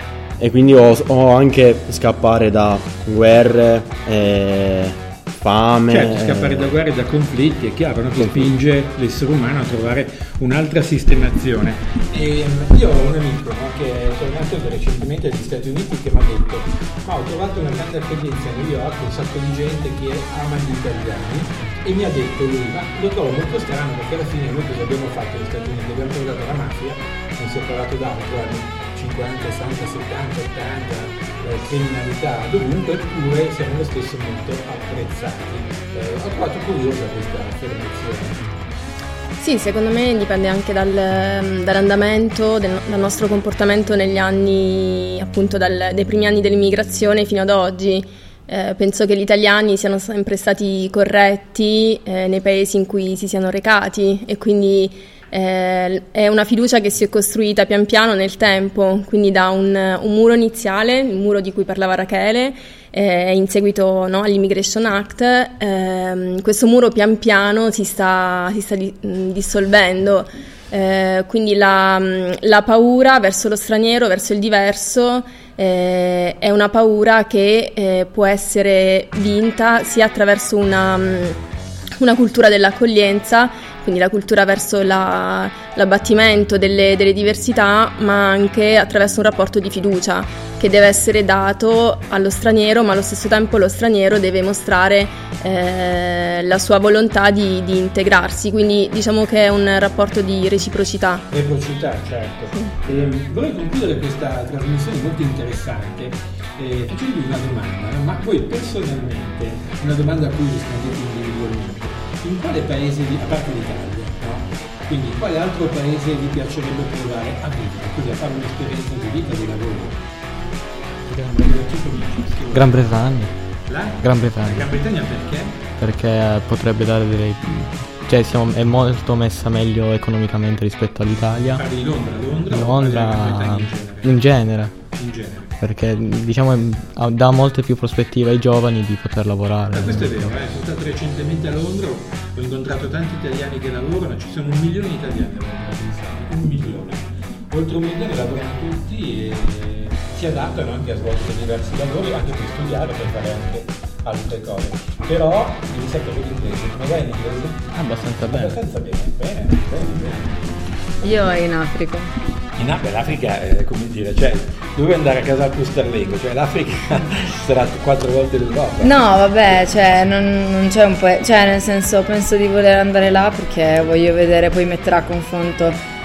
e quindi ho, ho anche scappare da guerre, eh, fame. Certo, scappare eh, da guerre, da conflitti, è chiaro, no? che spinge l'essere umano a trovare un'altra sistemazione. E ehm, io ho un amico no, che è tornato recentemente dagli Stati Uniti che mi ha detto ma ho trovato una grande accoglienza a New York, un sacco di gente che ama gli italiani e mi ha detto lui ma lo trovo molto strano perché alla fine noi cosa abbiamo fatto negli Stati Uniti? Abbiamo trovato la mafia, non si è parlato d'altro, anni 50, 60, 70, 80, eh, criminalità dovunque, eppure siamo lo stesso molto apprezzati. Eh, ho trovato curiosa questa affermazione. Sì, secondo me dipende anche dal, dall'andamento, del, dal nostro comportamento negli anni, appunto dal, dai primi anni dell'immigrazione fino ad oggi. Eh, penso che gli italiani siano sempre stati corretti eh, nei paesi in cui si siano recati e quindi eh, è una fiducia che si è costruita pian piano nel tempo, quindi da un, un muro iniziale, il muro di cui parlava Rachele, eh, in seguito no, all'Immigration Act, eh, questo muro pian piano si sta, si sta di, dissolvendo. Eh, quindi la, la, paura verso lo straniero, verso il diverso, eh, è una paura che eh, può essere vinta sia attraverso una, una cultura dell'accoglienza quindi la cultura verso la, l'abbattimento delle, delle, diversità, ma anche attraverso un rapporto di fiducia che deve essere dato allo straniero, ma allo stesso tempo lo straniero deve mostrare eh, la sua volontà di, di, integrarsi, quindi diciamo che è un rapporto di reciprocità. Reciprocità, certo. Sì. E, ehm, vorrei concludere questa trasmissione molto interessante eh, facendovi una domanda, ma voi personalmente, una domanda a cui rispondete individualmente, in quale paese, a parte l'Italia, no? quindi in quale altro paese vi piacerebbe provare a vivere, così a fare un'esperienza di vita, di lavoro? Gran Bretagna. La? Gran Bretagna. Gran Bretagna perché? Perché potrebbe dare delle... Cioè siamo, è molto messa meglio economicamente rispetto all'Italia. Parli di Londra? Londra, Londra in genere. In genere perché diciamo dà molte più prospettive ai giovani di poter lavorare. Eh, questo è vero, eh. sono stato recentemente a Londra, ho incontrato tanti italiani che lavorano, ci sono un milione di italiani a Londra, un milione. Oltre un milione lavorano tutti e si adattano anche a svolgere diversi lavori, anche per studiare, per fare anche altre cose. Però devi sapere l'inglese, come vai in inglese? Abbastanza bene. Abbastanza bene, bene, bene, bene. Io in Africa. In Africa, l'Africa è come dire, cioè, dove andare a casa al Pusterlengo, cioè l'Africa sarà quattro volte l'Europa. No, vabbè, cioè, non, non c'è un po', cioè, nel senso, penso di voler andare là perché voglio vedere, poi metterà a confronto